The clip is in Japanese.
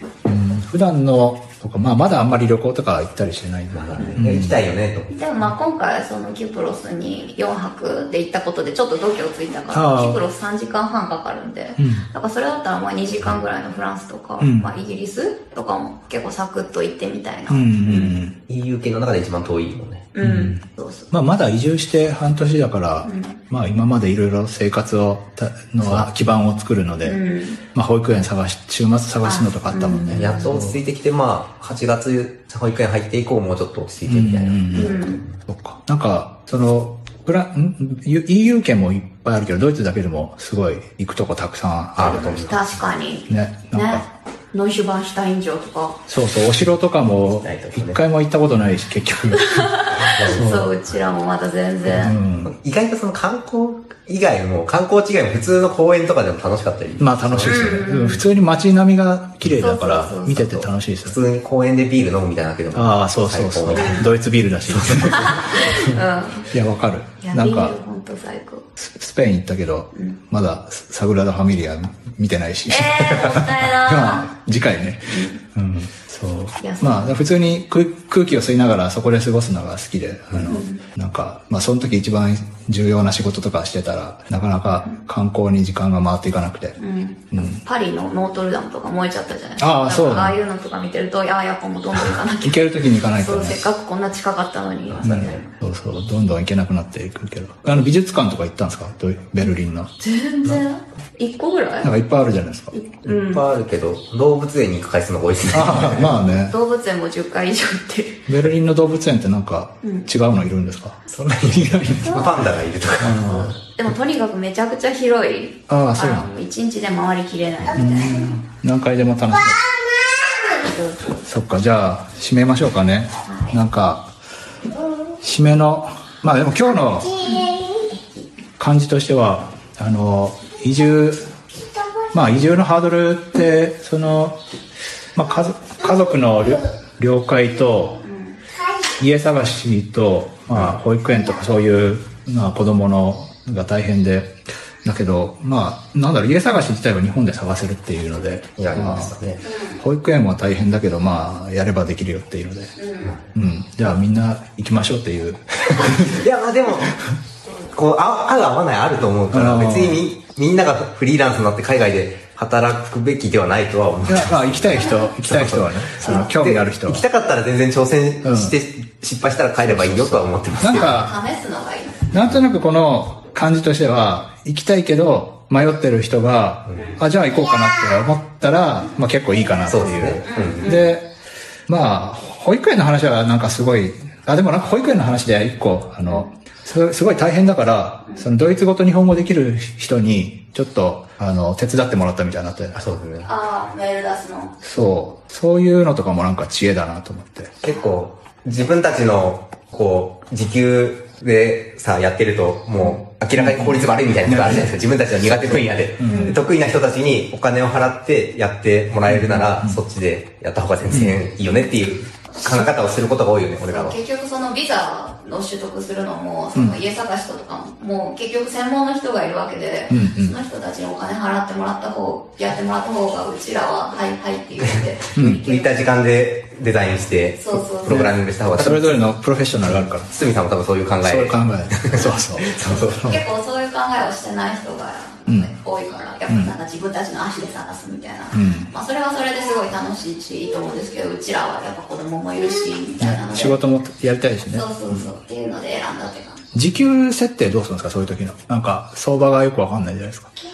うん。普段の、とか、まあまだあんまり旅行とか行ったりしてないんだからね。いや行きたいよね、と。でもまあ今回そのキプロスに4泊で行ったことでちょっと度胸ついたかあらーキプロス3時間半かかるんで、だからそれだったらまあ2時間ぐらいのフランスとか、んまあ、イギリスとかも結構サクッと行ってみたいなうんうん。 EU 圏の中で一番遠いもんね。うん、そうそうまあまだ移住して半年だから、まあ今までいろいろ生活をた、の基盤を作るので、うんまあ保育園探し、週末探すのとかあったもんね。やっと落ち着いてきて、まあ、8月、保育園入って以降、もうちょっと落ち着いてみたいな。うんそっか。なんか、その、プラ、ん EU EU 圏もいっぱいあるけど、ドイツだけでもすごい行くとこたくさんあると思う。確かにねね、なんか、ノイシュバンシュタイン城とかそうそう、お城とかもきたいとこね一回も行ったことないし、結局。そううちらもまだ全然、意外とその観光以外も、観光地以外も普通の公園とかでも楽しかったり、まあ楽しいですよね。うん普通に街並みが綺麗だかそうそうらそうそ、う見てて楽しいです普よね。通に公園でビール飲むみたいなだけども、ああ、そうそうそ最う高みたい。ドイツビールだし。うん、いいや、わかる。やなビんーかル、本当最高ススペイン行ったけど、まだサグラダ・ファミリア見てないし。えー、もったいな まいあ、次回ね。うん、そういや。そうまあ、普通に空空気を吸いながらそこで過ごすのが好きで、あの、なんか、まあ、その時一番重要な仕事とかしてたら、なかなか観光に時間が回っていかなくて。うん、パリのノートルダムとか燃えちゃったじゃないですかああなんかそうだねああいうのとか見てるといややっぱもうどんどん行かなき行ける時に行かなゃいとそうねせ。っかくこんな近かったのに、うんそうそう、どんどん行けなくなっていくけど。あの、美術館とか行ったんですかどういうベルリンの。全然1個ぐらなんいかいっぱいあるじゃないですか。いっぱいあるけど、動物園に行く回数の方が多いですね。ああ、まあね。動物園も10回以上行ってるベルリンの動物園ってなんか違うのいるんですか、そんなにいないパンダがいるとか。でもとにかくめちゃくちゃ広いああそうからもう1日で回りきれないみたいな何回でも楽しい。そっか、じゃあ、締めましょうかね。なんか、締めの、まあでも今日の感じとしては、あの、移住、まあ移住のハードルって、その、まあ家族家族の了了解と、家探しと、まあ保育園とかそういう、まあ子供のが大変で、だけど、まあ、なんだろう、家探し自体は日本で探せるっていうので、やりましたね。保育園は大変だけどまあやればできるよっていうので、うんじゃあみんな行きましょうって いういや、まあでも、こう、あ合う合わないあると思うから、あー別にみみんながフリーランスになって海外で働くべきではないとは思うい。やまあ行きたい人行きたい人はねその興味ある人では行きたかったら全然挑戦して、失敗したら帰ればいいよとは思ってますなけんど。か試すのがいいなんとなくこの感じとしては行きたいけど迷ってる人が、あじゃあ行こうかなって思ったら、まあ、結構いいかなっていそううですね。うん。で、まあ、保育園の話はなんかすごい、あ、でもなんか保育園の話で一個、あの、すすごい大変だから、そのドイツ語と日本語できる人に、ちょっと、あの、手伝ってもらったみたいになって、あそうですね。ああメール出すのそう、そういうのとかもなんか知恵だなと思って。結構、自分たちの、こう、時給でさ、やってると、もう、明らかに効率悪いみたいなのがあるじゃないですか。自分たちの苦手分野で。で得意な人たちにお金を払ってやってもらえるなら、そっちでやった方が全然いいよねっていう考え方をすることが多いよね、俺らは。結局そのビザを取得するのもその家探しとかも,、もう結局専門の人がいるわけで、その人たちにお金払ってもらった方やってもらった方がうちらははいはいって言って、 浮いた時間でデザインしてそうそうそう、プログラミングした方が、それぞれのプロフェッショナルがあるから、堤さんも多分そういう考え。そういう考え。そう そう。そうそう。結構そういう考えをしてない人が多いから、やっぱなんか自分たちの足で探すみたいな、まあ、それはそれですごい楽しいしいいと思うんですけどうちらはやっぱ子供もいるしみたいなので仕事もやりたいしねそ。うそうそうっていうので選んだって感じ時給設定どうするんですかそういう時の。なんか、相場がよくわかんないじゃないですか。